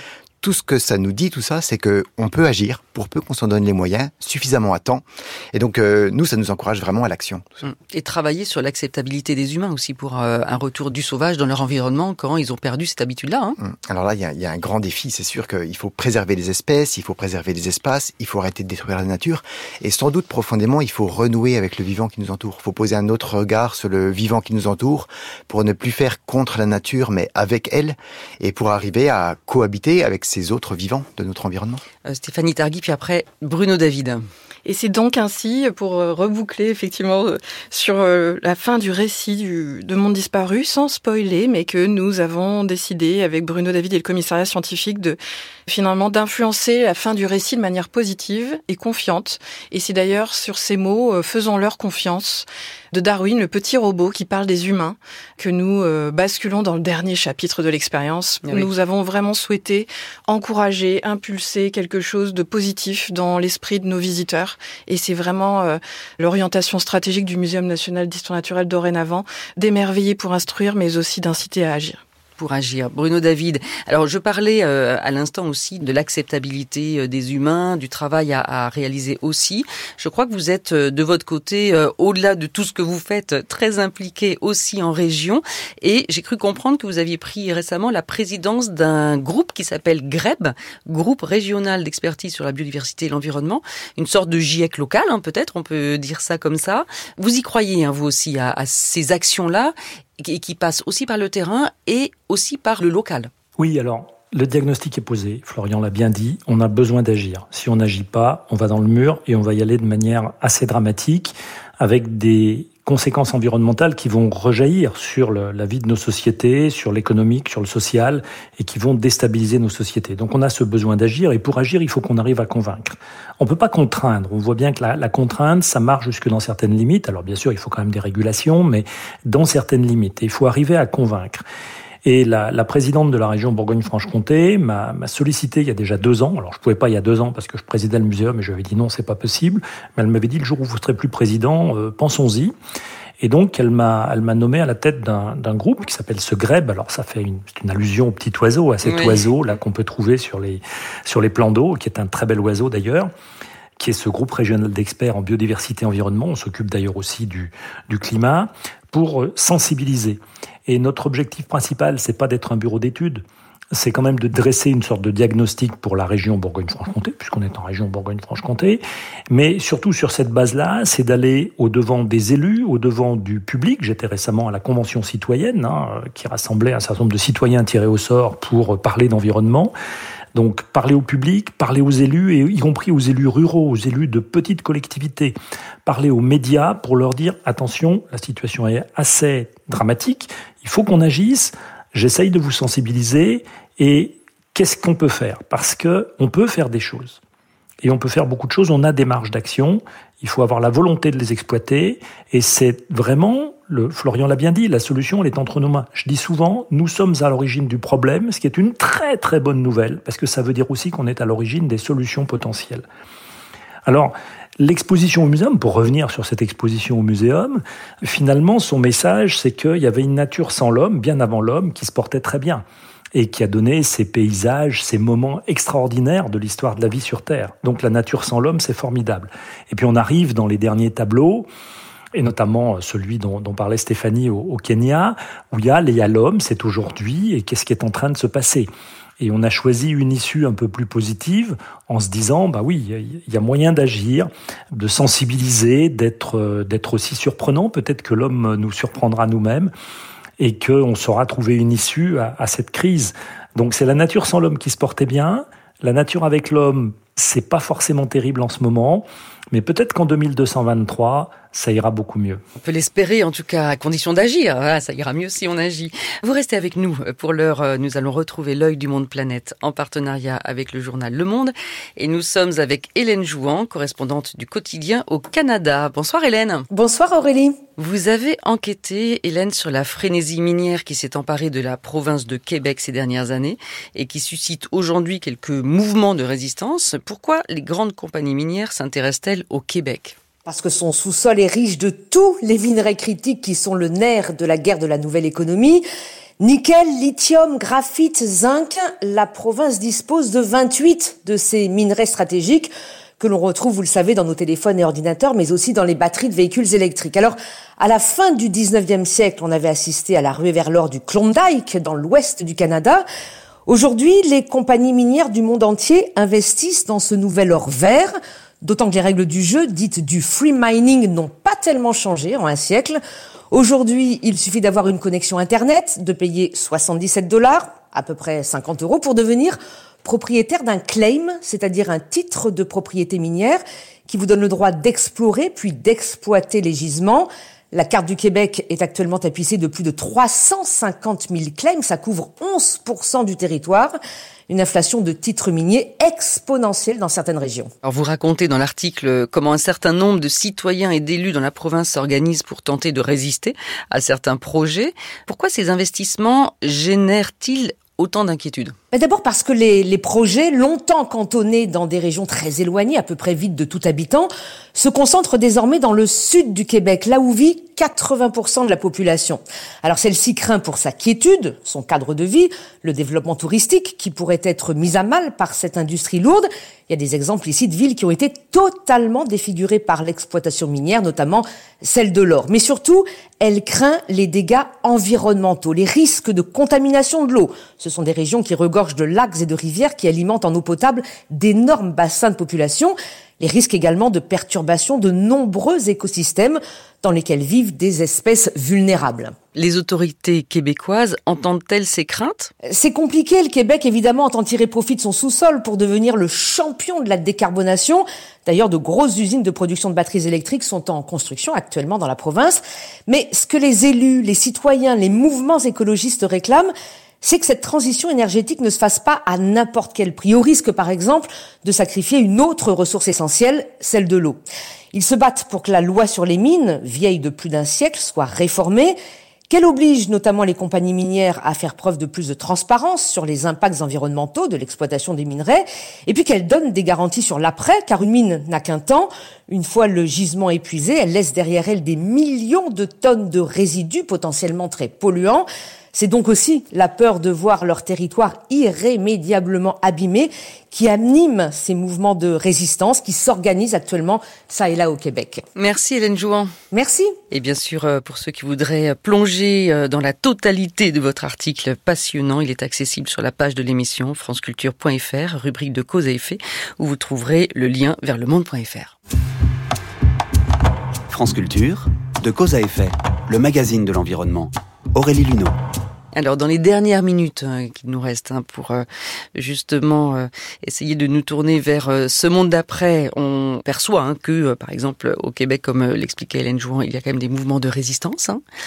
tout ce que ça nous dit, tout ça, c'est que on peut agir pour peu qu'on s'en donne les moyens suffisamment à temps. Et donc, euh, nous, ça nous encourage vraiment à l'action. Et travailler sur l'acceptabilité des humains aussi pour euh, un retour du sauvage dans leur environnement quand ils ont perdu cette habitude-là. Hein. Hum. Alors là, il y a, y a, un grand défi. C'est sûr qu'il faut préserver les espèces, il faut préserver les espaces, il faut arrêter de détruire la nature. Et sans doute, profondément, il faut renouer avec le vivant qui nous entoure. Il faut poser un autre regard sur le vivant qui nous entoure pour ne plus faire contre la nature, mais avec elle, et pour arriver à cohabiter avec ces autres vivants de notre environnement. Euh, Stéphanie Targui, puis après Bruno David. Et c'est donc ainsi, pour euh, reboucler effectivement euh, sur la fin du récit du, de Monde disparu, sans spoiler, mais que nous avons décidé avec Bruno David et le commissariat scientifique de finalement d'influencer la fin du récit de manière positive et confiante. Et c'est d'ailleurs sur ces mots, faisons-leur confiance, de Darwin, le petit robot qui parle des humains, que nous basculons dans le dernier chapitre de l'expérience. Oui. Nous avons vraiment souhaité encourager, impulser quelque chose de positif dans l'esprit de nos visiteurs. Et c'est vraiment euh, l'orientation stratégique du Muséum national d'histoire naturelle dorénavant, d'émerveiller pour instruire, mais aussi d'inciter à agir pour agir. Bruno David, alors je parlais euh, à l'instant aussi de l'acceptabilité euh, des humains, du travail à, réaliser aussi. Je crois que vous êtes euh, de votre côté, euh, au-delà de tout ce que vous faites, très impliqué aussi en région. Et j'ai cru comprendre que vous aviez pris récemment la présidence d'un groupe qui s'appelle GREB, Groupe régional d'expertise sur la biodiversité et l'environnement, une sorte de GIEC local, hein, peut-être, on peut dire ça comme ça. Vous y croyez, hein, vous aussi, à, à ces actions-là et qui passe aussi par le terrain et aussi par le local. Oui, alors le diagnostic est posé, Florian l'a bien dit, on a besoin d'agir. Si on n'agit pas, on va dans le mur et on va y aller de manière assez dramatique avec des conséquences environnementales qui vont rejaillir sur la vie de nos sociétés, sur l'économique, sur le social, et qui vont déstabiliser nos sociétés. Donc on a ce besoin d'agir, et pour agir, il faut qu'on arrive à convaincre. On peut pas contraindre. On voit bien que la, la, contrainte, ça marche jusque dans certaines limites. Alors bien sûr, il faut quand même des régulations, mais dans certaines limites. Et il faut arriver à convaincre. Et la, la, présidente de la région Bourgogne-Franche-Comté m'a sollicité il y a déjà deux ans. Alors je pouvais pas il y a deux ans parce que je présidais le muséum et je lui avais dit non, c'est pas possible. Mais elle m'avait dit le jour où vous serez plus président, euh, pensons-y. Et donc, elle m'a, elle m'a nommé à la tête d'un groupe qui s'appelle ce grèbe. Alors, ça fait une, une allusion au petit oiseau, à cet oui. oiseau là qu'on peut trouver sur les sur les plans d'eau, qui est un très bel oiseau d'ailleurs qui est ce groupe régional d'experts en biodiversité et environnement. On s'occupe d'ailleurs aussi du, climat pour sensibiliser. Et notre objectif principal, c'est pas d'être un bureau d'études, c'est quand même de dresser une sorte de diagnostic pour la région Bourgogne-Franche-Comté, puisqu'on est en région Bourgogne-Franche-Comté. Mais surtout sur cette base-là, c'est d'aller au-devant des élus, au-devant du public. J'étais récemment à la Convention citoyenne, hein, qui rassemblait un certain nombre de citoyens tirés au sort pour parler d'environnement. Donc parler au public, parler aux élus, et y compris aux élus ruraux, aux élus de petites collectivités, parler aux médias pour leur dire attention, la situation est assez dramatique, il faut qu'on agisse, j'essaye de vous sensibiliser, et qu'est-ce qu'on peut faire? Parce que on peut faire des choses. Et on peut faire beaucoup de choses, on a des marges d'action, il faut avoir la volonté de les exploiter, et c'est vraiment Florian l'a bien dit, la solution, elle est entre nos mains. Je dis souvent, nous sommes à l'origine du problème, ce qui est une très très bonne nouvelle, parce que ça veut dire aussi qu'on est à l'origine des solutions potentielles. Alors, l'exposition au muséum, pour revenir sur cette exposition au muséum, finalement, son message, c'est qu'il y avait une nature sans l'homme, bien avant l'homme, qui se portait très bien et qui a donné ces paysages, ces moments extraordinaires de l'histoire de la vie sur Terre. Donc la nature sans l'homme, c'est formidable. Et puis on arrive dans les derniers tableaux et notamment celui dont, parlait Stéphanie au, Kenya, où il y a les l'homme, c'est aujourd'hui, et qu'est-ce qui est en train de se passer? Et on a choisi une issue un peu plus positive en se disant, bah oui, il y a moyen d'agir, de sensibiliser, d'être, d'être aussi surprenant. Peut-être que l'homme nous surprendra nous-mêmes et qu'on saura trouver une issue à, à cette crise. Donc c'est la nature sans l'homme qui se portait bien. La nature avec l'homme, c'est pas forcément terrible en ce moment, mais peut-être qu'en 2223, ça ira beaucoup mieux. On peut l'espérer, en tout cas, à condition d'agir. Ah, ça ira mieux si on agit. Vous restez avec nous. Pour l'heure, euh, nous allons retrouver l'œil du monde planète en partenariat avec le journal Le Monde. Et nous sommes avec Hélène Jouan, correspondante du quotidien au Canada. Bonsoir Hélène. Bonsoir Aurélie. Vous avez enquêté, Hélène, sur la frénésie minière qui s'est emparée de la province de Québec ces dernières années et qui suscite aujourd'hui quelques mouvements de résistance. Pourquoi les grandes compagnies minières s'intéressent-elles au Québec parce que son sous-sol est riche de tous les minerais critiques qui sont le nerf de la guerre de la nouvelle économie. Nickel, lithium, graphite, zinc, la province dispose de 28 de ces minerais stratégiques que l'on retrouve, vous le savez, dans nos téléphones et ordinateurs, mais aussi dans les batteries de véhicules électriques. Alors, à la fin du 19e siècle, on avait assisté à la ruée vers l'or du Klondike, dans l'ouest du Canada. Aujourd'hui, les compagnies minières du monde entier investissent dans ce nouvel or vert, D'autant que les règles du jeu, dites du free mining, n'ont pas tellement changé en un siècle. Aujourd'hui, il suffit d'avoir une connexion Internet, de payer 77 dollars, à peu près 50 euros, pour devenir propriétaire d'un claim, c'est-à-dire un titre de propriété minière qui vous donne le droit d'explorer puis d'exploiter les gisements. La carte du Québec est actuellement tapissée de plus de 350 000 claims, ça couvre 11% du territoire une inflation de titres miniers exponentielle dans certaines régions. Alors vous racontez dans l'article comment un certain nombre de citoyens et d'élus dans la province s'organisent pour tenter de résister à certains projets. Pourquoi ces investissements génèrent-ils autant d'inquiétudes? D'abord parce que les, les, projets, longtemps cantonnés dans des régions très éloignées, à peu près vides de tout habitant, se concentrent désormais dans le sud du Québec, là où vit 80% de la population. Alors celle-ci craint pour sa quiétude, son cadre de vie, le développement touristique qui pourrait être mis à mal par cette industrie lourde. Il y a des exemples ici de villes qui ont été totalement défigurées par l'exploitation minière, notamment celle de l'or. Mais surtout, elle craint les dégâts environnementaux, les risques de contamination de l'eau. Ce sont des régions qui regorgent de lacs et de rivières qui alimentent en eau potable d'énormes bassins de population. Les risques également de perturbation de nombreux écosystèmes dans lesquels vivent des espèces vulnérables. Les autorités québécoises entendent-elles ces craintes? C'est compliqué. Le Québec, évidemment, entend tirer profit de son sous-sol pour devenir le champion de la décarbonation. D'ailleurs, de grosses usines de production de batteries électriques sont en construction actuellement dans la province. Mais ce que les élus, les citoyens, les mouvements écologistes réclament, c'est que cette transition énergétique ne se fasse pas à n'importe quel prix, au risque par exemple de sacrifier une autre ressource essentielle, celle de l'eau. Ils se battent pour que la loi sur les mines, vieille de plus d'un siècle, soit réformée, qu'elle oblige notamment les compagnies minières à faire preuve de plus de transparence sur les impacts environnementaux de l'exploitation des minerais, et puis qu'elle donne des garanties sur l'après, car une mine n'a qu'un temps. Une fois le gisement épuisé, elle laisse derrière elle des millions de tonnes de résidus potentiellement très polluants. C'est donc aussi la peur de voir leur territoire irrémédiablement abîmé qui anime ces mouvements de résistance qui s'organisent actuellement ça et là au Québec. Merci Hélène Jouan. Merci. Et bien sûr, euh, pour ceux qui voudraient plonger euh, dans la totalité de votre article passionnant, il est accessible sur la page de l'émission franceculture.fr, rubrique de cause à effet, où vous trouverez le lien vers le monde.fr. France Culture, de cause à effet, le magazine de l'environnement. Aurélie Luneau. Alors dans les dernières minutes hein, qui nous restent hein, pour euh, justement euh, essayer de nous tourner vers euh, ce monde d'après, on perçoit hein, que par exemple au Québec, comme l'expliquait Hélène Jouan, il y a quand même des mouvements de résistance